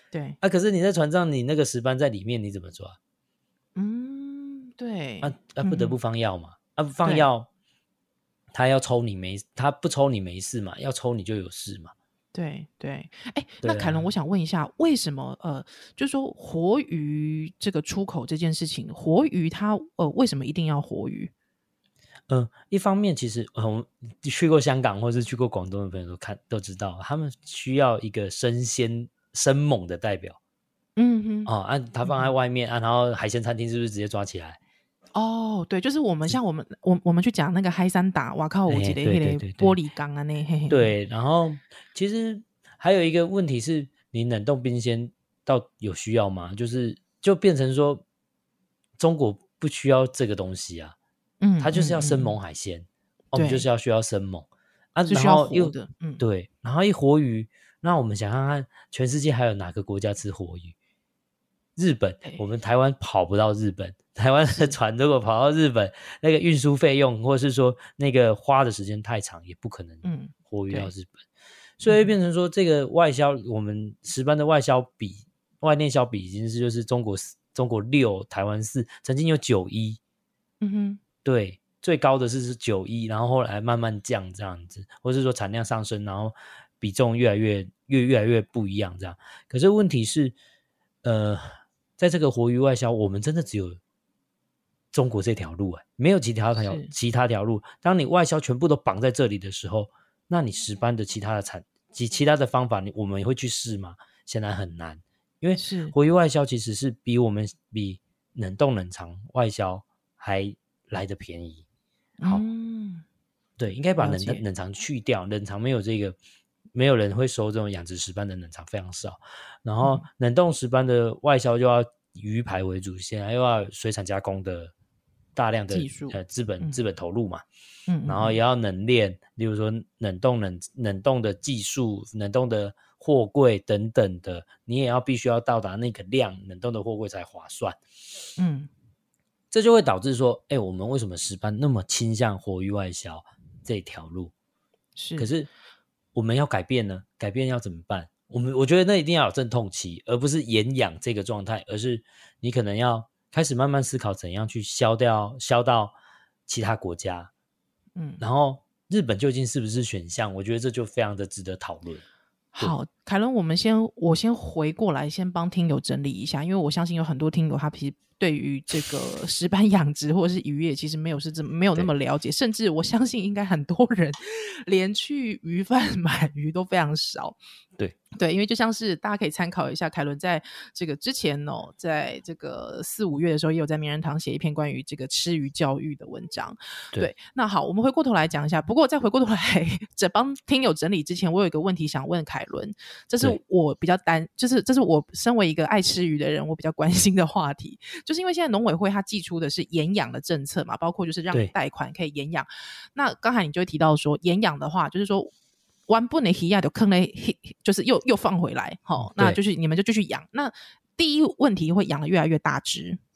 对，啊可是你在船上，你那个石斑在里面，你怎么抓？嗯，对，啊啊，不得嗯不哼放药嘛，啊放对药。他要抽你没，他不抽你没事嘛，要抽你就有事嘛。对对，哎，那对凯伦，啊我想问一下，为什么呃，就是说活鱼这个出口这件事情，活鱼它呃为什么一定要活鱼？嗯，一方面其实，呃我们去过香港或是去过广东的朋友都看都知道，他们需要一个生鲜生猛的代表嗯哼，哦，啊，他放在外面啊，然后海鲜餐厅是不是直接抓起来？哦，对，就是我们像我们我我们去讲那个嗨三打，哇靠，我嗯哎记得对那对个对对玻璃缸啊，那嘿嘿，对，然后其实还有一个问题是，你冷冻冰鲜到有需要吗？就是就变成说，中国不需要这个东西啊，嗯，嗯，它就是要生嗯猛，海鲜，我们就对是要需要生猛。啊，是需然要后又活的，嗯，对，然后一活鱼，那我们想看看全世界还有哪个国家吃活鱼？日本对，我们台湾跑不到日本， 台湾的船如果跑到日本，那个运输费用或是说那个花的时间太长，也不可能嗯，活鱼到对嗯日本，所以变成说这个外销，我们石斑的外销比外内销比已经是就是中国四中国六，台湾四，曾经有九一，嗯哼，对，最高的是是九一，然后后来慢慢降这样子，或是说产量上升，然后比重越来越越越来越不一样这样。可是问题是，呃，在这个活鱼外销，我们真的只有中国这条路哎、没有其他条是其他条路。当你外销全部都绑在这里的时候，那你石斑的其他的产其其他的方法，你我们也会去试吗？显然很难，因为嗯是活鱼外销其实是比我们比冷冻冷藏外销还来的便宜。好嗯对，应该把了冷解冷藏去掉，冷藏没有这个，没有人会收这种养殖石斑的冷藏，非常少。然嗯后冷冻石斑的外销就要以鱼排为主线，又要水产加工的大量的技术呃资本嗯资本投入嘛，嗯，然后嗯也要冷链，例如说冷冻冷冷冻的技术、冷冻的货柜等等的，你也要必须要到达那个量，冷冻的货柜才划算。嗯这就会导致说，哎，我们为什么石斑那么倾向活鱼外销这条路？是，可是我们要改变呢，改变要怎么办？我们我觉得那一定要有阵痛期，而不是延养这个状态，而是你可能要开始慢慢思考怎样去销掉、销到其他国家，嗯，然后日本究竟是不是选项？我觉得这就非常的值得讨论。 好，凯伦，我们先我先回过来，先帮听友整理一下，因为我相信有很多听友他其实对于这个石斑养殖或者是渔业其实没有是这么没有那对么了解，甚至我相信应该很多人 连去鱼贩买鱼都非常少。对对，因为就像是大家可以参考一下，凯伦在这个之前哦，在这个四五月的时候，也有在名人堂写一篇关于这个吃鱼教育的文章。对对，那好，我们回过头来讲一下。不过在回过头来整帮听友整理之前，我有一个问题想问凯伦，这是对我比较担，就是这是我身为一个爱吃鱼的人，我比较关心的话题，就是因为现在农委会它寄出的是延养的政策嘛，包括就是让对贷款可以延养。那刚才你就会提到说，延养的话，就是说。完不能提亚就坑嘞，就是又又放回来，好、嗯对那就是你们就继续养。那第一问题会养的越来越大只，